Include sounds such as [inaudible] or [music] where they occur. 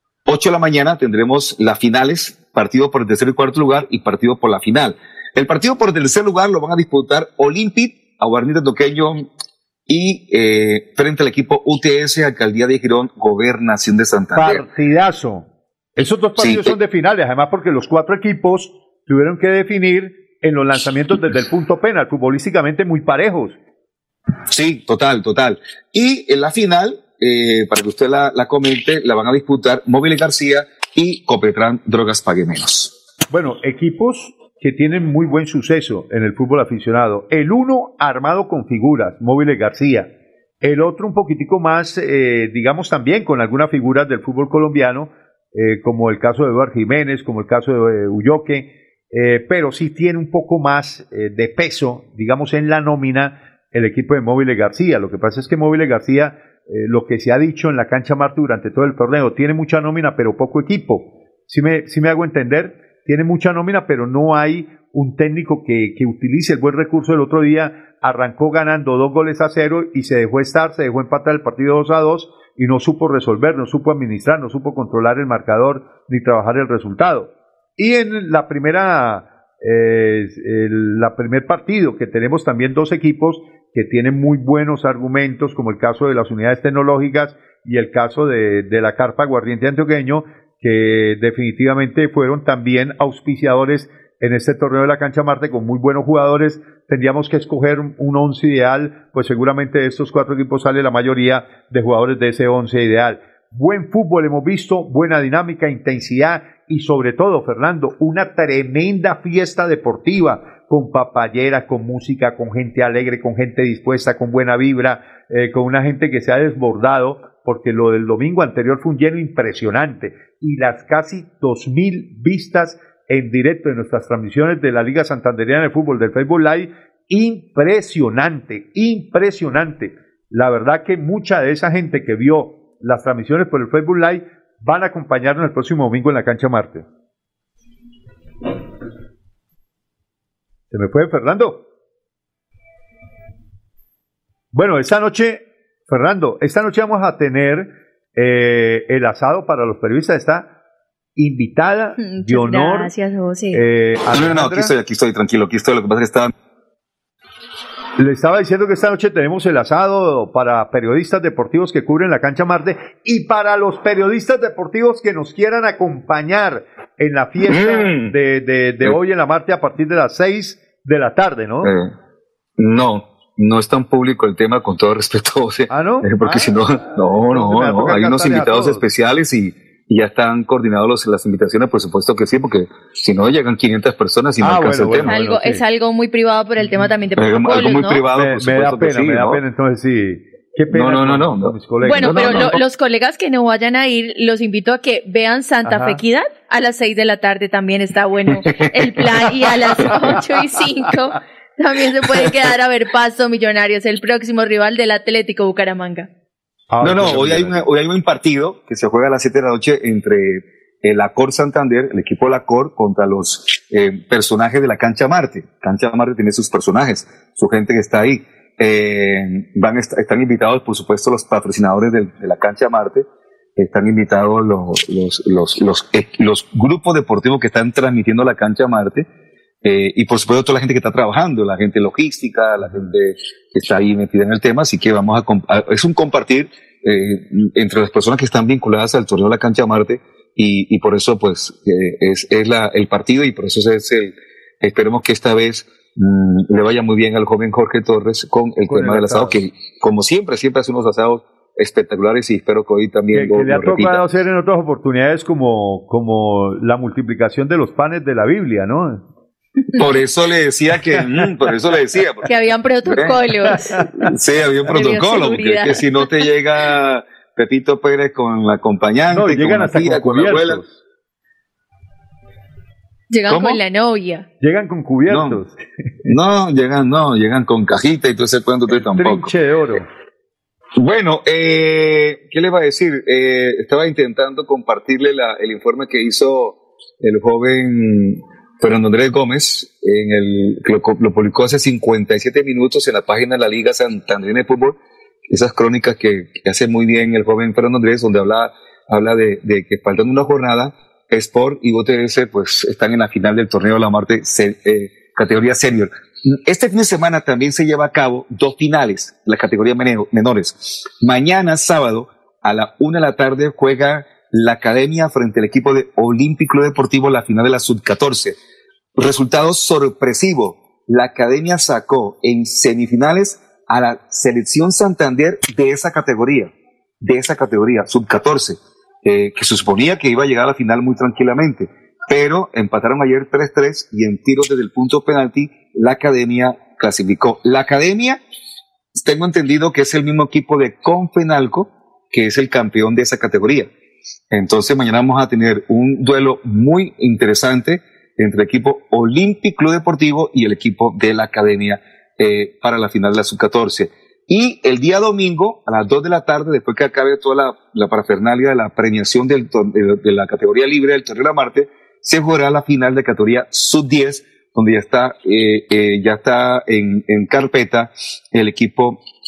8 de la mañana tendremos las finales, partido por el tercer y cuarto lugar y partido por la final. El partido por el tercer lugar lo van a disputar Olympic, Aguarnita Toqueño y eh, frente al equipo UTS, Alcaldía de Girón, Gobernación de Santander. Partidazo. Esos dos partidos son de finales, además porque los cuatro equipos tuvieron que definir en los lanzamientos desde el punto penal, futbolísticamente muy parejos. Sí, total, total. Y en la final, eh, para que usted la, comente, la van a disputar Móvil García y Copetran Drogas Pague Menos. Bueno, equipos que tienen muy buen suceso en el fútbol aficionado. El uno armado con figuras, Móvil García. El otro un poquitico más, eh, digamos también con algunas figuras del fútbol colombiano, eh, como el caso de Eduardo Jiménez, como el caso de Ulloque, eh, pero sí tiene un poco más de peso, digamos, en la nómina el equipo de Móvil García. Lo que pasa es que Móvil García eh, lo que se ha dicho en la cancha Marte durante todo el torneo. Tiene mucha nómina, pero poco equipo. Si me, si me hago entender, tiene mucha nómina, pero no hay un técnico que, que utilice el buen recurso. El otro día arrancó ganando dos goles a cero y se dejó estar, se dejó empatar el partido 2 a 2 y no supo resolver, no supo administrar, no supo controlar el marcador ni trabajar el resultado. Y en la primera, eh, el la primer partido que tenemos también dos equipos que tiene muy buenos argumentos, como el caso de las unidades tecnológicas y el caso de, la carpa aguardiente antioqueño, que definitivamente fueron también auspiciadores en este torneo de la cancha Marte con muy buenos jugadores. Tendríamos que escoger un once ideal, pues seguramente de estos cuatro equipos sale la mayoría de jugadores de ese once ideal. Buen fútbol hemos visto, buena dinámica, intensidad y sobre todo, Fernando, una tremenda fiesta deportiva con papayera, con música, con gente alegre, con gente dispuesta, con buena vibra, eh, con una gente que se ha desbordado, porque lo del domingo anterior fue un lleno impresionante y las casi dos mil vistas en directo en nuestras transmisiones de la Liga Santanderiana de Fútbol del Facebook Live, impresionante, impresionante. La verdad que mucha de esa gente que vio las transmisiones por el Facebook Live van a acompañarnos el próximo domingo en la cancha Marte. ¿Se me fue Fernando? Bueno, esta noche, Fernando, esta noche vamos a tener eh, el asado para los periodistas. Está invitada [laughs] de honor. Gracias, José. Eh, no, no, aquí estoy, aquí estoy, tranquilo, aquí estoy. Lo que pasa es que está le estaba diciendo que esta noche tenemos el asado para periodistas deportivos que cubren la cancha Marte y para los periodistas deportivos que nos quieran acompañar en la fiesta mm. de, de, hoy en la Marte a partir de las 6 de la tarde, ¿no? Eh, no, no es tan público el tema, con todo respeto, [laughs] José. ¿Ah, no? Eh, porque ah. si no, no, no, no, hay unos invitados especiales y y ya están coordinados las invitaciones, por supuesto que sí, porque si no llegan 500 personas y no ah, alcanza el tema. Algo, Es algo muy privado por el tema también de protocolos, Algo muy privado, me, me da pena, me da pena, entonces sí. Qué pena no, no, no, no. Bueno, pero los colegas que no vayan a ir, los invito a que vean Santa Fequidad a las 6 de la tarde, también está bueno [laughs] el plan, y a las 8 y 5 también se puede quedar a ver Paso Millonarios, el próximo rival del Atlético Bucaramanga. Ah, no, no, hoy hay, hoy hay un partido que se juega a las 7 de la noche entre el Acor Santander, el equipo del Acor, contra los eh, personajes de la Cancha Marte. Cancha Marte tiene sus personajes, su gente que está ahí. Eh, van están invitados, por supuesto, los patrocinadores de, de la Cancha Marte. Están invitados los, los, los, los, eh, los grupos deportivos que están transmitiendo la Cancha Marte. Eh, y por supuesto toda la gente que está trabajando, la gente logística, la gente que está ahí metida en el tema, así que vamos a, es un compartir eh, entre las personas que están vinculadas al torneo de la cancha Marte. Y, y por eso pues eh, es, es la, el partido y por eso es el, esperemos que esta vez mm, le vaya muy bien al joven Jorge Torres con el tema del asado, que como siempre, siempre hace unos asados espectaculares y espero que hoy también que, le ha tocado hacer en otras oportunidades como, como la multiplicación de los panes de la Biblia, ¿no? Por eso le decía que, mm, por eso le decía. que habían protocolos. sí, había un protocolo, porque es que si no te llega Pepito Pérez con la acompañante, no, llegan con la con, la abuela. Llegan con la novia. Llegan con cubiertos. No, llegan, no, llegan con cajita y todo ese cuento tú tampoco. Trinche de oro. Bueno, eh, ¿qué le va a decir? Eh, estaba intentando compartirle la, el informe que hizo el joven Fernando Andrés Gómez, en el, lo, lo, publicó hace 57 minutos en la página de la Liga Santander de Fútbol, esas crónicas que, hace muy bien el joven Fernando Andrés, donde habla, habla de, de que faltando una jornada, Sport y UTS pues están en la final del torneo de la Marte eh, categoría senior. Este fin de semana también se lleva a cabo dos finales, la categoría menores. Mañana, sábado, a la una de la tarde, juega la academia frente al equipo de Olímpico Deportivo la final de la sub-14. Resultado sorpresivo. La academia sacó en semifinales a la selección Santander de esa categoría, de esa categoría, sub-14, eh, que se suponía que iba a llegar a la final muy tranquilamente. Pero empataron ayer 3-3 y en tiros desde el punto penalti la academia clasificó. La academia, tengo entendido que es el mismo equipo de Confenalco, que es el campeón de esa categoría. Entonces mañana vamos a tener un duelo muy interesante entre el equipo Olympic Club Deportivo y el equipo de la Academia eh, para la final de la sub-14. Y el día domingo, a las 2 de la tarde, después que acabe toda la, parafernalia de la premiación de, la categoría libre del Torneo de la Marte, se jugará la final de categoría sub-10, donde ya está, eh, eh, ya está en, carpeta el equipo